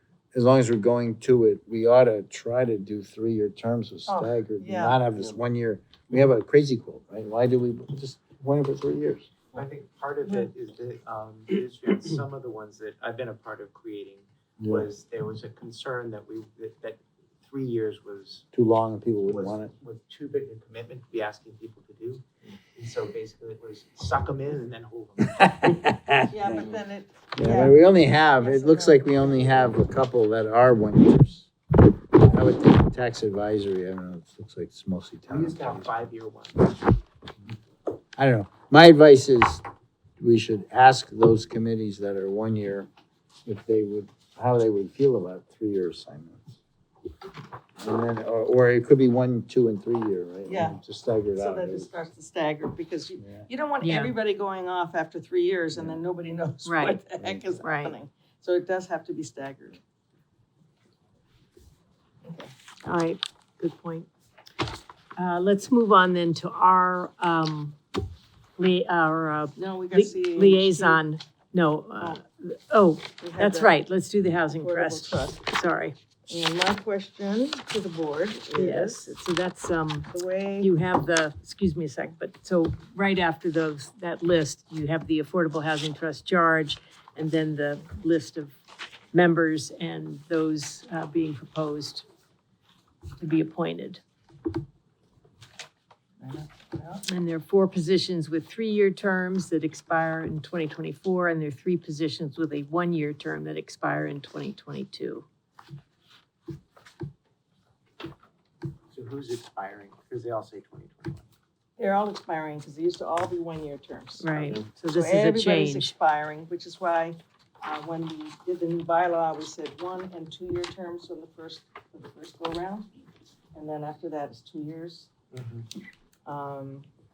as long as we're going to it, we ought to try to do three-year terms with Oh, staggered, yeah. not have this one year. We have a crazy quote, right? Why do we just one year for three years? I think part of it is that, um, is that some of the ones that I've been a part of creating was, there was a concern that we, that, that three years was, Too long and people wouldn't want was, it. was too big a commitment to be asking people to do. And so basically it was suck them in and then hold them. Yeah, but then it, Yeah, yeah. but we only have, Yes, it I looks know. like we only have a couple that are one years. I would think tax advisory, I don't know, it looks like it's mostly We town. used to have five-year ones. I don't know. My advice is we should ask those committees that are one year if they would, how they would feel about three-year assignments. And then, or, or it could be one, two, and three-year, right? Yeah. Just stagger it so out. that it starts to stagger because you, Yeah. you don't want Yeah. everybody going off after three years and then nobody knows what Right. the heck is Right. happening. So it does have to be staggered. all right, good point. Uh, Let's move on then to our, um, lia- our uh, No, we got li- CAH. liaison, no, uh, oh, We had that's the right, let's do the Housing Affordable Trust, sorry. And my question to the board Yes, is, so that's, um, the way, You have the, excuse me a sec, but so right after those, that list, you have the Affordable Housing Trust charge and then the list of members and those uh, being proposed to be appointed. And there are four positions with three-year terms that expire in 2024, and there are three positions with a one-year term that expire in 2022. So who's expiring? Because they all say twenty twenty-one. they're all expiring because they used to all be one-year terms. Right, so So this is a everybody's change. expiring, which is why uh, when we did the new bylaw, we said one and two-year terms for the first, for the first go-round. And then after that is two years. Mm-hmm. Um,